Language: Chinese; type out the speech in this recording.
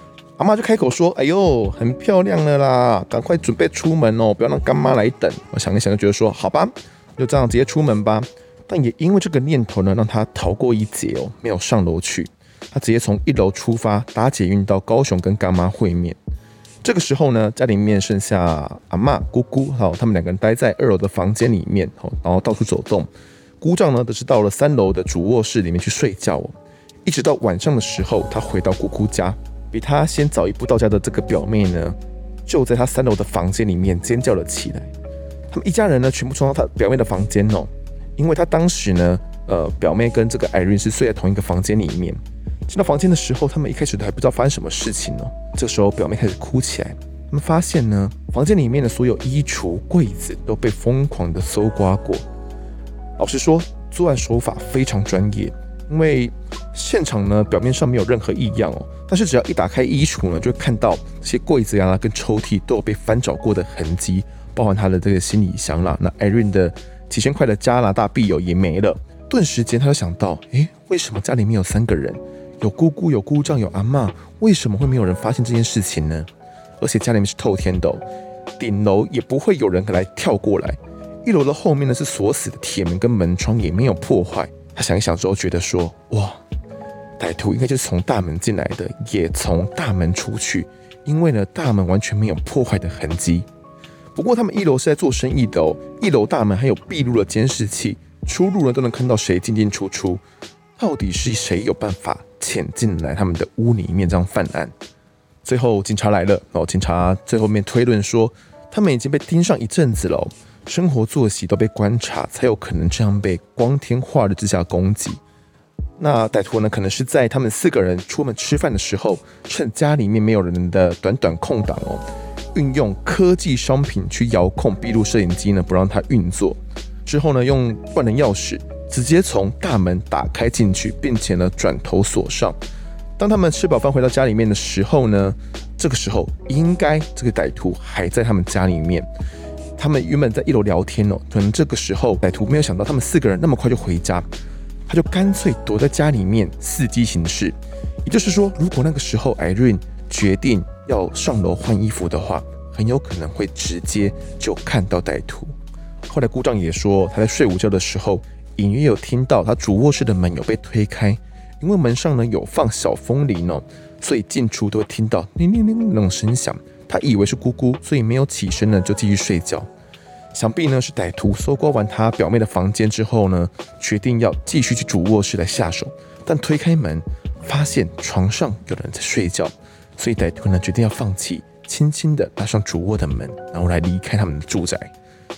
阿妈就开口说：“哎呦，很漂亮了啦，赶快准备出门哦，不要让干妈来等。”我想一想就觉得说，好吧，就这样直接出门吧。但也因为这个念头呢，让他逃过一劫哦，没有上楼去，他直接从一楼出发，搭捷运到高雄跟干妈会面。这个时候呢，家里面剩下阿嬷、姑姑，还有他们两个人待在二楼的房间里面，哦，然后到处走动。姑丈呢，则是到了三楼的主卧室里面去睡觉哦。一直到晚上的时候，他回到姑姑家，比他先早一步到家的这个表妹呢，就在他三楼的房间里面尖叫了起来。他们一家人呢，全部冲到他表妹的房间哦，因为他当时呢，呃，表妹跟这个 Irene 是睡在同一个房间里面。进到房间的时候，他们一开始都还不知道发生什么事情哦。这时候，表妹开始哭起来。他们发现呢，房间里面的所有衣橱、柜子都被疯狂的搜刮过。老实说，作案手法非常专业，因为现场呢表面上没有任何异样哦，但是只要一打开衣橱呢，就会看到这些柜子呀、啊跟抽屉都有被翻找过的痕迹，包含他的这个行李箱啦，那 Irene 的几千块的加拿大币友也没了。顿时间，他就想到，诶，为什么家里面有三个人？有姑姑、有姑丈、有阿嬷，为什么会没有人发现这件事情呢？而且家里面是透天的、哦，顶楼也不会有人来跳过来。一楼的后面呢是锁死的铁门跟门窗也没有破坏。他想一想之后觉得说，哇，歹徒应该就是从大门进来的，也从大门出去，因为呢大门完全没有破坏的痕迹。不过他们一楼是在做生意的哦，一楼大门还有闭路的监视器，出入呢都能看到谁进进出出。到底是谁有办法潜进来他们的屋里面这样犯案？最后警察来了，然后警察最后面推论说，他们已经被盯上一阵子了哦，生活作息都被观察，才有可能这样被光天化日之下攻击。那歹徒呢，可能是在他们四个人出门吃饭的时候，趁家里面没有人的短短空档哦，运用科技商品去遥控闭路摄影机呢，不让它运作。之后呢，用万能钥匙直接从大门打开进去，并且呢转头锁上。当他们吃饱饭回到家里面的时候呢，这个时候应该这个歹徒还在他们家里面。他们原本在一楼聊天哦，可能这个时候歹徒没有想到他们四个人那么快就回家，他就干脆躲在家里面伺机行事。也就是说，如果那个时候 Irene 决定要上楼换衣服的话，很有可能会直接就看到歹徒。后来姑丈也说，他在睡午觉的时候，隐约有听到他主卧室的门有被推开，因为门上呢有放小风铃哦，所以进出都会听到铃铃铃那种声响。他以为是姑姑，所以没有起身呢，就继续睡觉。想必呢是歹徒搜刮完他表妹的房间之后呢，决定要继续去主卧室来下手，但推开门发现床上有人在睡觉，所以歹徒呢决定要放弃，轻轻的拉上主卧的门，然后来离开他们的住宅。